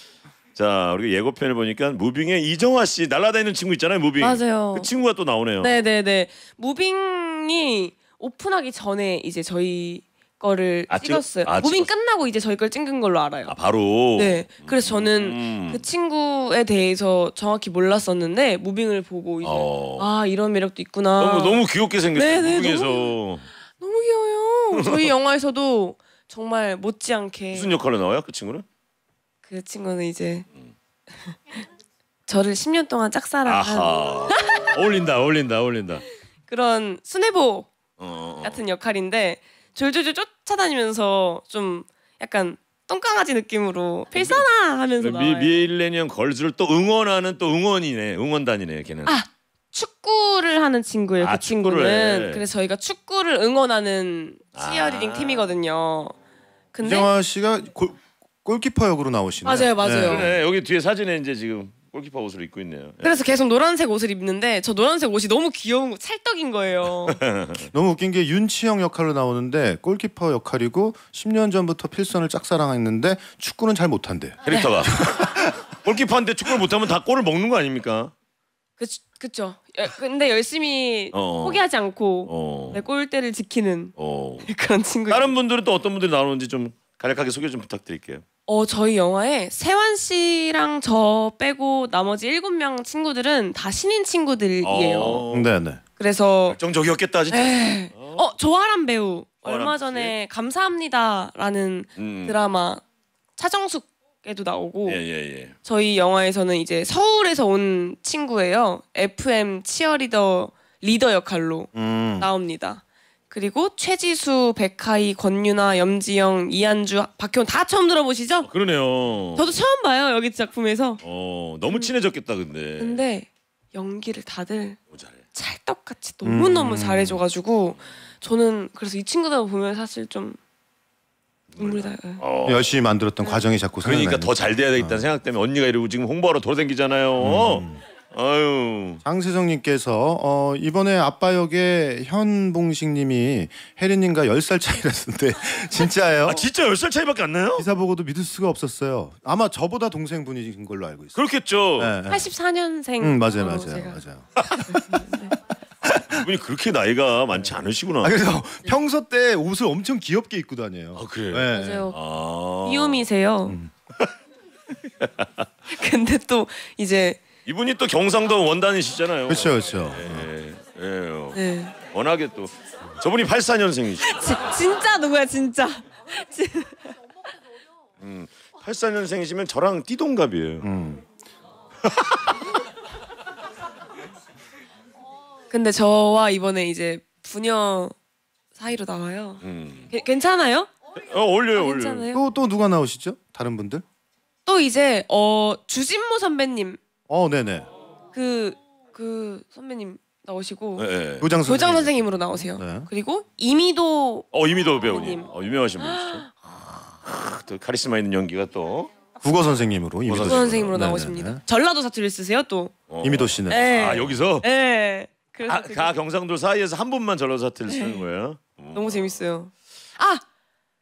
자, 우리 예고편을 보니까 무빙의 이정화 씨 날아다니는 친구 있잖아요, 무빙. 맞아요. 그 친구가 또 나오네요. 네네네. 무빙이 오픈하기 전에 이제 저희 거를 아, 찍- 찍었어요. 아, 무빙 찍었어. 끝나고 이제 저희 걸 찍은 걸로 알아요. 아, 바로. 네. 그래서 저는 음. 그 친구에 대해서 정확히 몰랐었는데 무빙을 보고 이제 어. 아 이런 매력도 있구나. 너무 너무 귀엽게 생겼어요. 네, 네, 무빙에서 너무 귀여워요. 저희 영화에서도 정말 못지않게 무슨 역할로 나와요, 그 친구는? 그 친구는 이제 저를 10년 동안 짝사랑한 아하. 어울린다, 어울린다, 어울린다. 그런 순애보 어. 같은 역할인데 졸졸졸 쫓아다니면서 좀 약간 똥강아지 느낌으로 필사나 하면서 미, 나와요. 밀레니엄 걸즈를 또 응원하는 또 응원이네. 응원단이네, 걔는. 아 축구를 하는 친구예요. 아, 그 친구는 축구를 해. 그래서 저희가 축구를 응원하는 치어리딩 아. 팀이거든요. 근데 이정화 씨가 골, 골키퍼 역으로 나오시네. 맞아요, 맞아요. 그래, 여기 뒤에 사진에 이제 지금 골키퍼 옷을 입고 있네요. 예. 그래서 계속 노란색 옷을 입는데 저 노란색 옷이 너무 귀여운 거 찰떡인 거예요. 너무 웃긴 게 윤치영 역할로 나오는데 골키퍼 역할이고 10년 전부터 필선을 짝사랑했는데 축구는 잘 못한대. 캐릭터가. 골키퍼인데 축구를 못하면 다 골을 먹는 거 아닙니까? 그 그쵸. 여- 근데 열심히 어. 포기하지 않고 어. 내 골대를 지키는 어. 그런 친구. 다른 분들은 또 어떤 분들이 나오는지 좀 간략하게 소개 좀 부탁드릴게요. 어 저희 영화에 세환 씨랑 저 빼고 나머지 일곱 명 친구들은 다 신인 친구들이에요. 어. 네네. 그래서 정적이었겠다 진짜. 에어 조아람 배우 조아람 얼마 씨. 전에 감사합니다라는 음. 드라마 차정숙에도 나오고 예예 예. 저희 영화에서는 이제 서울에서 온 친구예요. FM 치어리더 리더 역할로 음. 나옵니다. 그리고 최지수, 백하이, 권유나, 염지영, 이한주, 박효은 다 처음 들어보시죠? 그러네요. 저도 처음 봐요 여기 작품에서. 어 너무 친해졌겠다 근데. 근데 연기를 다들 너무 잘해. 찰떡같이 너무 너무 음. 잘해줘가지고 저는 그래서 이 친구들 보면 사실 좀 눈물이 나요. 어. 열심히 만들었던 과정이 자꾸 그러니까 생각나네. 더잘 돼야 되겠다는 생각 때문에 언니가 이러고 지금 홍보하러 돌아다니잖아요. 아유. 장세정님께서 어, 이번에 아빠 역에 현봉식님이 혜린님과 10살 차이라는데 진짜예요? 아 진짜 10살 차이밖에 안 나요? 기사 보고도 믿을 수가 없었어요. 아마 저보다 동생분이신 걸로 알고 있어요. 그렇겠죠. 네, 네. 84년생. 음 맞아요 맞아요 제가. 맞아요. 그분이 그렇게 나이가 많지 않으시구나. 아, 그래서 평소 때 옷을 엄청 귀엽게 입고 다녀요. 아, 그래요? 네. 맞아요. 아. 이홈이세요. 근데 또 이제 이분이 또 경상도 원단이시잖아요. 그렇죠 그렇죠. 예. 예. 네. 워낙에 또 저분이 84년생이시죠. 지, 진짜 누구야 진짜. 진- 84년생이시면 저랑 띠동갑이에요. 음. 근데 저와 이번에 이제 부녀 사이로 나와요. 음. 게- 괜찮아요? 어, 어울려요, 어울려요. 괜찮아요? 또 또 누가 나오시죠? 다른 분들? 또 이제 어 주진모 선배님 어 네네. 그 그 선배님 나오시고 예, 예. 교장 선생님. 교장 선생님으로 나오세요. 네. 그리고 이미도 어, 이미도 배우님. 어, 유명하신 분이시죠. 아, 또 카리스마 있는 연기가 또. 국어 선생님으로 이미도 국어 그 선생님으로 네네네. 나오십니다. 전라도 사투리 쓰세요 또. 어. 이미도 씨는. 네. 아, 여기서 네. 그래서 아, 되게 가 경상도 사이에서 한 분만 전라도 사투리를 쓰는 네. 거예요. 음. 너무 재밌어요. 아